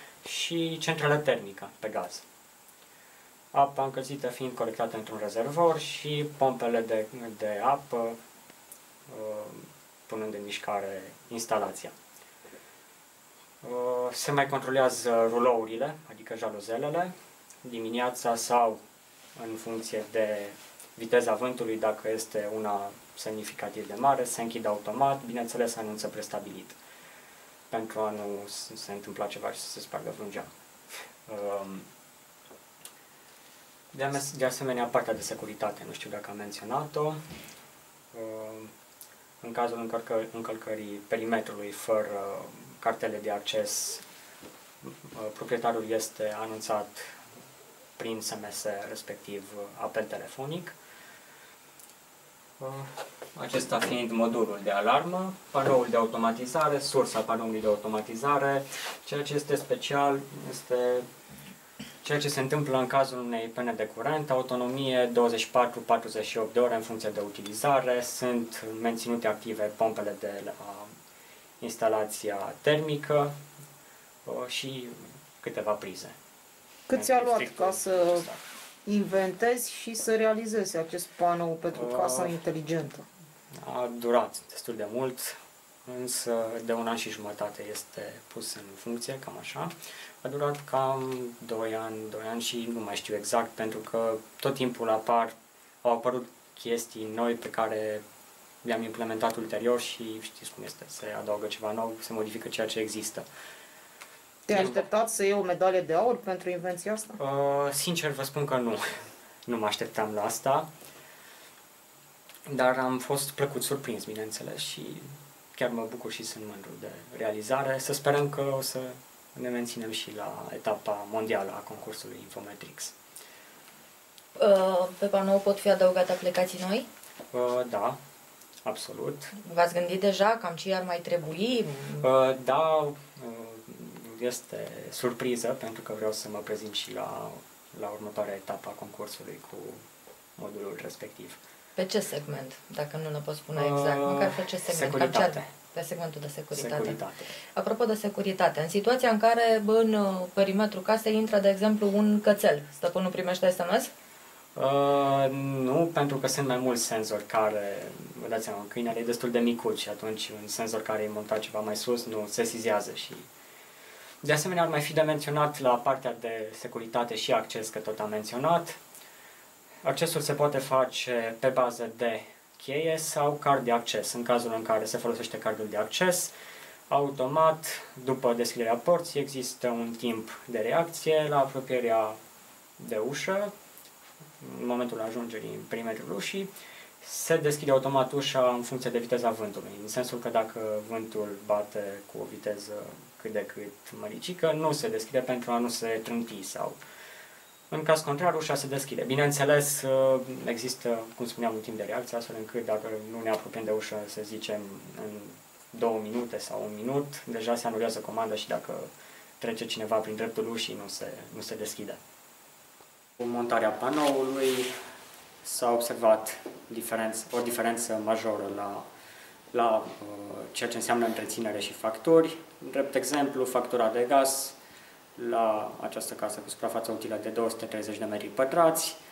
și centrală termică pe gaz. Apa încălzită fiind colectată într-un rezervor și pompele de, de apă uh, punând în mișcare instalația. Uh, Se mai controlează rulourile, adică jaluzelele, dimineața sau în funcție de viteza vântului, dacă este una semnificativ de mare, se închide automat, bineînțeles anunță prestabilit, pentru a nu s- se întâmpla ceva și să se spargă vreun geam. Um, De, ame- de asemenea, partea de securitate, nu știu dacă am menționat-o, Um, în cazul încărcă, încălcării perimetrului fără cartele de acces, uh, proprietarul este anunțat prin SMS, respectiv uh, apel telefonic. Uh, Acesta fiind modulul de alarmă, panoul de automatizare, sursa panoului de automatizare, ceea ce este special este ceea ce se întâmplă în cazul unei pene de curent, autonomie 24-48 de ore în funcție de utilizare, sunt menținute active pompele de la instalația termică uh, și câteva prize. Cât ți-a luat Strictul ca să acesta. inventezi și să realizezi acest panou pentru Uh, casa inteligentă? A durat destul de mult, însă de un an și jumătate este pus în funcție, cam așa. A durat cam 2 ani, 2 ani și nu mai știu exact, pentru că tot timpul apar, au apărut chestii noi pe care le-am implementat ulterior și știți cum este, se adaugă ceva nou, se modifică ceea ce există. Te-ai așteptat să iei o medalie de aur pentru invenția asta? Uh, sincer vă spun că nu. Nu mă așteptam la asta. Dar am fost plăcut surprins, bineînțeles, și chiar mă bucur și sunt mândru de realizare. Să sperăm că o să ne menținem și la etapa mondială a concursului Infometrics. Uh, Pe panou pot fi adăugate aplicații noi? Uh, da, absolut. V-ați gândit deja cam ce ar mai trebui? Uh, da, uh, este surpriză pentru că vreau să mă prezint și la, la următoarea etapă a concursului cu modulul respectiv. Pe ce segment, dacă nu ne poți spune Uh, exact? Măcar pe ce segment? securitate. Cam ce- Pe segmentul de securitate. Securitate. Apropo de securitate, în situația în care în uh, perimetrul casei intră, de exemplu, un cățel, stăpânul primește SMS? Uh, nu, pentru că sunt mai mulți senzori care, vă dați seama, câinele e destul de micuț și atunci un senzor care e montat ceva mai sus nu se sizează și de asemenea ar mai fi de menționat la partea de securitate și acces, că tot am menționat. Accesul se poate face pe bază de cheie sau card de acces. În cazul în care se folosește cardul de acces, automat, după deschiderea porții, există un timp de reacție la apropierea de ușă, în momentul ajungerii în perimetrul ușii, se deschide automat ușa în funcție de viteza vântului, în sensul că dacă vântul bate cu o viteză cât de cât măricică, nu se deschide pentru a nu se trânti sau în caz contrar, ușa se deschide. Bineînțeles, există, cum spuneam, un timp de reacție, astfel încât dacă nu ne apropiem de ușă, să zicem, în două minute sau un minut, deja se anulează comanda și dacă trece cineva prin dreptul ușii, nu se, nu se deschide. Cu montarea panoului s-a observat diferenț, o diferență majoră la, la uh, ceea ce înseamnă întreținere și facturi. Drept exemplu, factura de gaz la această casă cu suprafață utilă de 230 de metri pătrați,